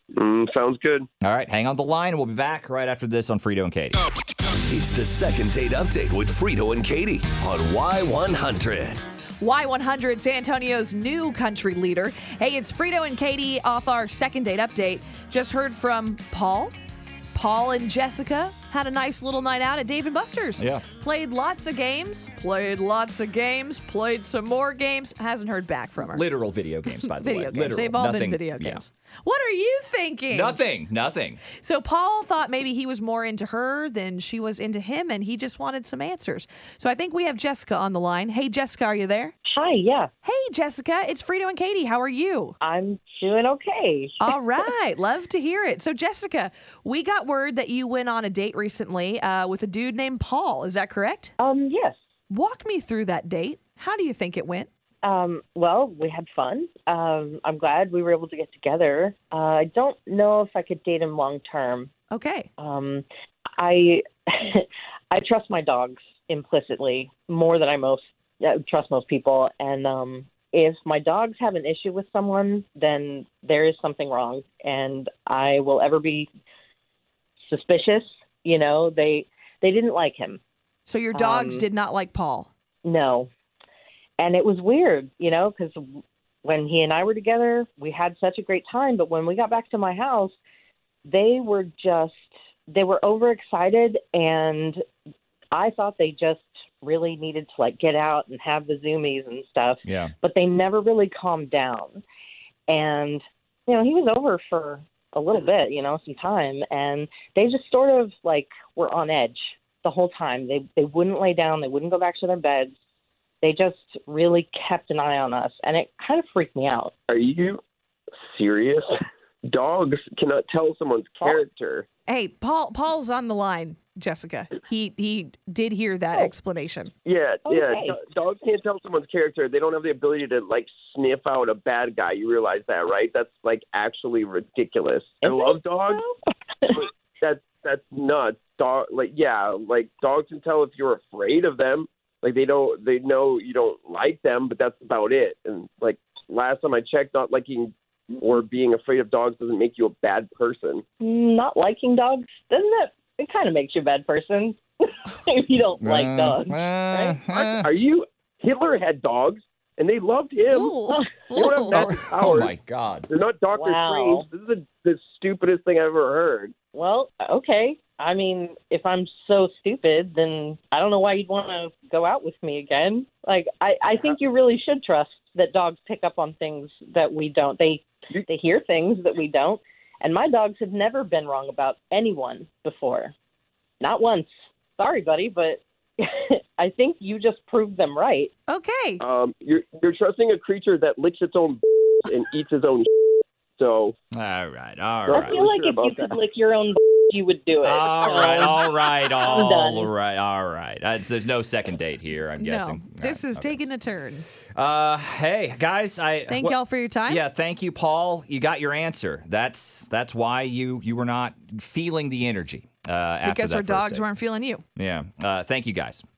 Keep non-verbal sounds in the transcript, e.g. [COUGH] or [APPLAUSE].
Mm, sounds good. All right, hang on the line. We'll be back right after this on Frito and Katie. Oh. It's the second date update with Frito and Katie on Y100. Y100, San Antonio's new country leader. Hey, it's Frito and Katie off our second date update. Just heard from Paul. Paul and Jessica had a nice little night out at Dave and Buster's. Yeah. Played lots of games, played lots of games, played some more games. Hasn't heard back from her. Literal video games, by the video way. games. Literal. They've all been Nothing- video yeah. games. What are you thinking? Nothing. Nothing. So Paul thought maybe he was more into her than she was into him, and he just wanted some answers. So I think we have Jessica on the line. Hey, Jessica, are you there? Hi, yeah. Hey, Jessica, it's Frito and Katie. How are you? I'm doing okay. [LAUGHS] All right, love to hear it. So, Jessica, we got word that you went on a date recently uh, with a dude named Paul. Is that correct? Um, yes. Walk me through that date. How do you think it went? Um, well, we had fun. Um, I'm glad we were able to get together. Uh, I don't know if I could date him long term. Okay. Um, I [LAUGHS] I trust my dogs implicitly more than I most uh, trust most people. And um, if my dogs have an issue with someone, then there is something wrong, and I will ever be suspicious. You know, they they didn't like him. So, your dogs Um, did not like Paul. No. And it was weird, you know, because when he and I were together, we had such a great time. But when we got back to my house, they were just, they were overexcited. And I thought they just really needed to like get out and have the zoomies and stuff. Yeah. But they never really calmed down. And, you know, he was over for a little bit, you know, some time. And they just sort of like were on edge the whole time. They, they wouldn't lay down, they wouldn't go back to their beds they just really kept an eye on us and it kind of freaked me out Are you serious? Dogs cannot tell someone's character. Hey, Paul. Paul's on the line, Jessica. He he did hear that explanation. Yeah, yeah. Okay. do- Dogs can't tell someone's character. They don't have the ability to like sniff out a bad guy. You realize that, right? That's like actually ridiculous. I Is it? love dogs. but that's that's nuts. Dog, like yeah, like dogs can tell if you're afraid of them. Like they don't, they know you don't like them, but that's about it. And like last time I checked, not liking or being afraid of dogs doesn't make you a bad person. not liking dogs doesn't that it kind of makes you a bad person [LAUGHS] if you don't like Uh, dogs. uh, uh, Are you? Hitler had dogs, and they loved him. Ooh. You don't have Ooh. magic oh, oh powers. my God. They're not Doctor Wow. Strange. This is the, the stupidest thing I've ever heard. Well, okay. I mean, if I'm so stupid, then I don't know why you'd want to go out with me again. Like, I, I think you really should trust that dogs pick up on things that we don't. They they hear things that we don't. And my dogs have never been wrong about anyone before, not once. Sorry, buddy, but [LAUGHS] I think you just proved them right. Okay. Um, you're you're trusting a creature that licks its own [LAUGHS] and eats its own. [LAUGHS] So All right. All Well, I right. feel like sure if you about could that. lick your own, [LAUGHS] you would do it. All [LAUGHS] right, Um, all right, all done. right, all right. Uh, so there's no second date here, I'm No, guessing. All this right, is okay. taking a turn. Uh, hey guys, I Thank wha- y'all for your time. Yeah, thank you, Paul. You got your answer. That's that's why you you were not feeling the energy. Uh, after because that our first dogs date. weren't feeling you. Yeah. Uh, thank you guys.